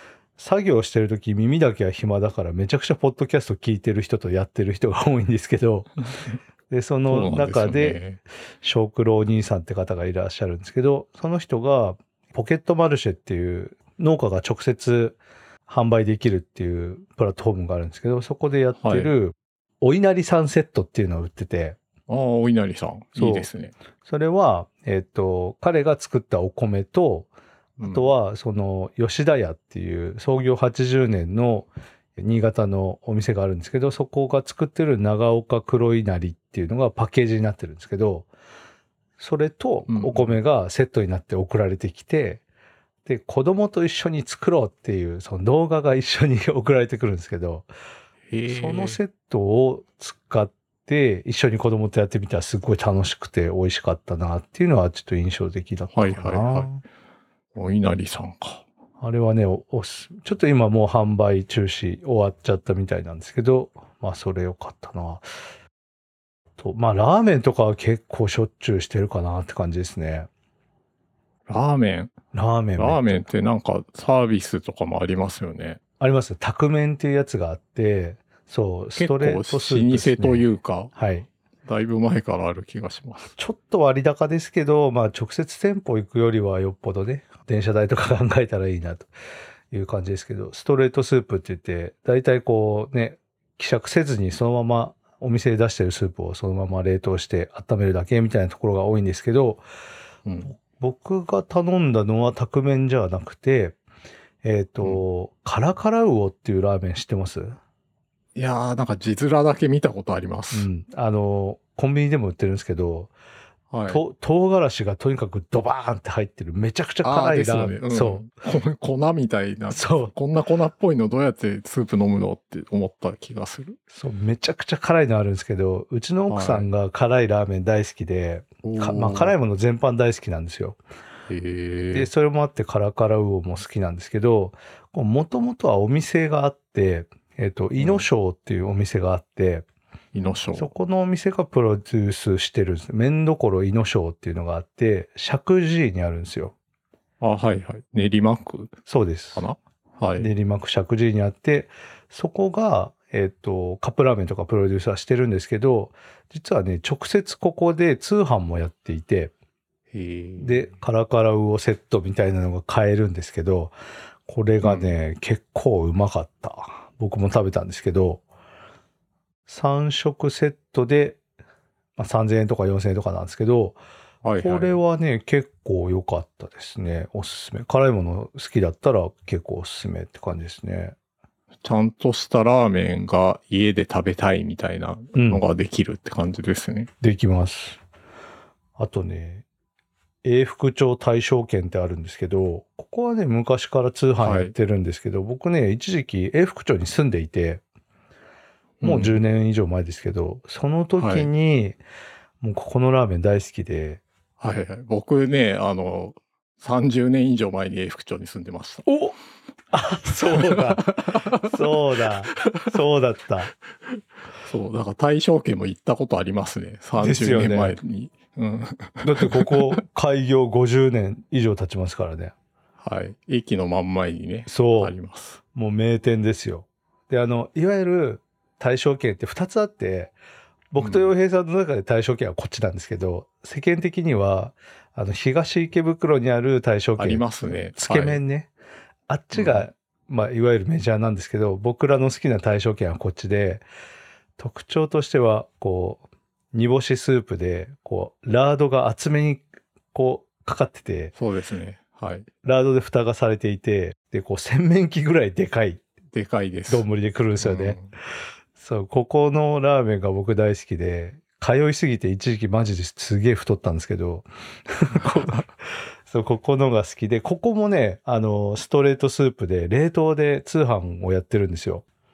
作業してるとき耳だけは暇だからめちゃくちゃポッドキャスト聞いてる人とやってる人が多いんですけ ど、で、そのそうなんすよ中で、ね、小九郎お兄さんって方がいらっしゃるんですけど、その人がポケットマルシェっていう農家が直接販売できるっていうプラットフォームがあるんですけど、そこでやってるお稲荷さんセットっていうのを売ってて、ああ、お稲荷さん。そういいですね。それは、えっ、と、彼が作ったお米と、ああと、はその吉田屋っていう創業80年の新潟のお店があるんですけど、そこが作ってる長岡黒稲荷っていうのがパッケージになってるんですけど、それとうんお米がセットになって送られてきて、で、子供と一緒に作ろうっていうその動画が一緒に 送られてくるんですけど、へーそのセットを使って一緒に子供とやってみたらすごい楽しくて美味しかったなっていうのはちょっと印象的だったかな。はいはいはいお稲荷さんか。あれはね、おおすちょっと今もう販売中止終わっちゃったみたいなんですけど、まあそれ良かったな。と、まあラーメンとかは結構しょっちゅうしてるかなって感じですね。ラーメン。ラーメンめっちゃラーメンってなんかサービスとかもありますよね。ありますよ。宅麺っていうやつがあって、そう、ス結ト構レ老ート舗スープですね、というか、はい。だいぶ前からある気がします。ちょっと割高ですけど、まあ直接店舗行くよりはよっぽどね、電車代とか考えたらいいなという感じですけど、ストレートスープって言って、大体こうね、希釈せずにそのままお店で出してるスープをそのまま冷凍して温めるだけみたいなところが多いんですけど、うん。僕が頼んだのは宅麺じゃなくて、えっ、と、カラカラウオっていうラーメン知ってますういやー、なんか字面だけ見たことあります。ん。あの、コンビニでも売ってるんですけど、はい。と唐辛子がとにかくドバーンって入ってるめちゃくちゃあー辛でいすよラーメねン、うんそうこ 粉みたいな。そうこんな粉っぽいのどうやってスープ飲むのって思った気がする。そうめちゃくちゃ辛いのあるんですけどうちの奥さんが辛いラーメン大好きで、かまあ、辛いも。もの全般大好きなんですよへーでそれもあってカラカラウオも好きなんですけどもともとはお店があってえっ、とん井野省っていうお店があって、イノショそこのお店がプロデュースしてるんです麺どころ井野省っていうのがあって石神井にあるんですよあ、はいはい。練馬区そうですかなはい。練馬区石神井にあってそこが、えっとカップラーメンとかプロデューサーしてるんですけど実はね直接ここで通販もやっていてへーでカラカラウオセットみたいなのが買えるんですけどこれがね、結構うまかった僕も食べたんですけど3食セットで、まあ、3000円とか4000円とかなんですけどはいいこれはね結構良かったですねおすすめ辛いもの好きだったら結構おすすめって感じですねちゃんとしたラーメンが家で食べたいみたいなうんのができるって感じですね。できます。あとね、永福町大正券ってあるんですけど、ここはね、昔から通販やってるんですけど、僕ね、一時期永福町に住んでいて、もううん10年以上前ですけど、その時に、もうここのラーメン大好きで、はいはい。僕ね、あの、30年以上前に永福町に住んでました。おあ、 そうだ、 そうだ、そうだった。そう、だから大正家も行ったことありますね。ですよ30ね年前に。うん。だってここ、開業50年以上経ちますからね。はい。駅の真ん前にね、そう。あります。もう名店ですよ。で、あの、いわゆる大正圏って2つあって、僕とうん洋平さんの中で大正圏はこっちなんですけど、世間的には、あの、東池袋にある大正圏。ありますねつけ麺ね。あっちが、まあ、いわゆるメジャーなんですけど、僕らの好きな大正圏はこっちで、特徴としては、こう、煮干しスープで、こう、ラードが厚めに、こう、かかってて、そうですね。はい。ラードで蓋がされていて、で、こう、洗面器ぐらいでかいでかい です。丼で来るんですよね、そうここのラーメンが僕大好きで通いすぎて一時期マジですげえ太ったんですけどこそうここのが好きでここもねあのストレートスープで冷凍で通販をやってるんですよ